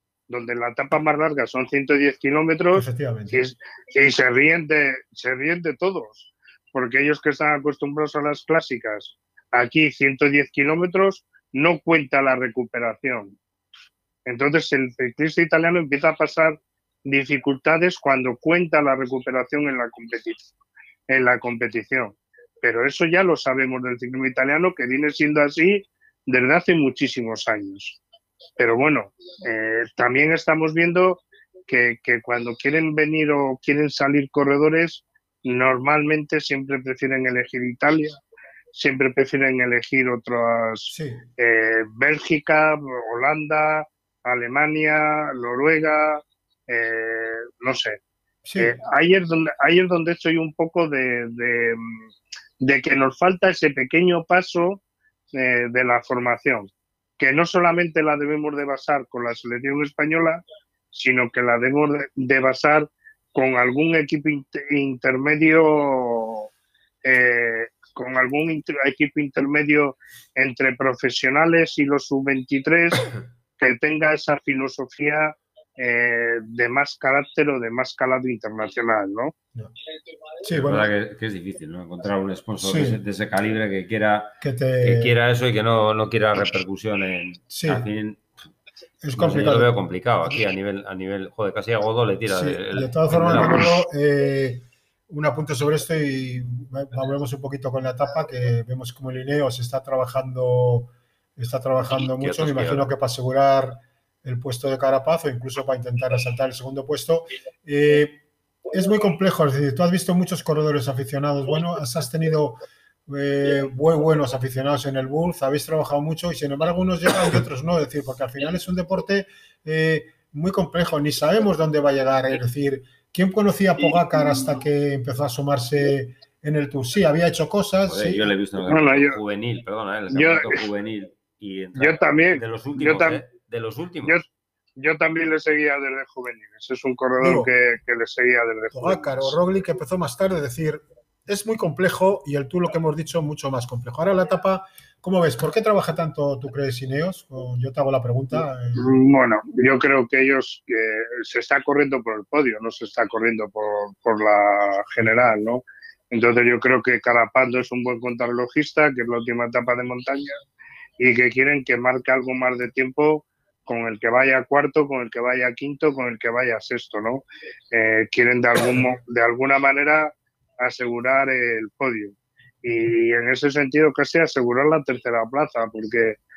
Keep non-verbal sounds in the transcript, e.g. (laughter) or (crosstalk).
donde la etapa más larga son 110 kilómetros y, y, se, ríen de, se ríen de todos, porque ellos que están acostumbrados a las clásicas, aquí 110 kilómetros, no cuenta la recuperación. Entonces el ciclista italiano empieza a pasar dificultades cuando cuenta la recuperación en la, competición, en la competición. Pero eso ya lo sabemos del ciclismo italiano, que viene siendo así desde hace muchísimos años. Pero bueno, eh, también estamos viendo que, cuando quieren venir o quieren salir corredores, normalmente siempre prefieren elegir Italia, siempre prefieren elegir otras, eh, Bélgica, Holanda, Alemania, Noruega, eh, no sé. Ahí, es donde, ahí es donde estoy un poco de, de, que nos falta ese pequeño paso de la formación que no solamente la debemos de basar con la selección española, sino que la debemos de basar con algún equipo intermedio, eh, con algún equipo intermedio entre profesionales y los sub-23 (coughs) que tenga esa filosofía eh, de más carácter o de más calado internacional, ¿no? Sí, bueno. que, que, es difícil, ¿no? Encontrar un sponsor de, ese, calibre que quiera, que, quiera eso y que no, no quiera repercusión en... Sí. es complicado. lo veo complicado aquí a nivel, a nivel, joder, casi a Godó le tira. de todas formas, eh, un apunte sobre esto y volvemos un poquito con la etapa que vemos como el INEOS está trabajando, está trabajando mucho. Me imagino que para asegurar el puesto de Carapaz o incluso para intentar asaltar el segundo puesto. Eh, es muy complejo, es decir, tú has visto muchos corredores aficionados, bueno, has tenido eh, muy buenos aficionados en el Bulls, habéis trabajado mucho y sin embargo unos llegan y otros no, es decir, porque al final es un deporte eh, muy complejo, ni sabemos dónde va a llegar, es decir, ¿quién conocía a Pogacar hasta que empezó a sumarse en el Tour? Sí, había hecho cosas. Yo le he visto en el juvenil, perdona, el yo, juvenil. Y yo también. De los últimos, yo ¿eh? De los últimos. Yo, también le seguía desde juveniles. Es un corredor que, que, le seguía desde Pogacar o Roglic que empezó más tarde, es decir, es muy complejo y el tú lo que hemos dicho mucho más complejo. Ahora la etapa, ¿cómo ves? ¿Por qué trabaja tanto, tú crees, Ineos? Yo te hago la pregunta. Mm, bueno, yo creo que ellos que se está corriendo por el podio, no se está corriendo por, por la general, ¿no? Entonces yo creo que Carapando es un buen contrarrelojista, que es la última etapa de montaña, y que quieren que marque algo más de tiempo con el que vaya cuarto, con el que vaya quinto, con el que vaya sexto, ¿no? Eh, quieren de, algún, de alguna manera asegurar el podio. Y en ese sentido casi asegurar la tercera plaza, porque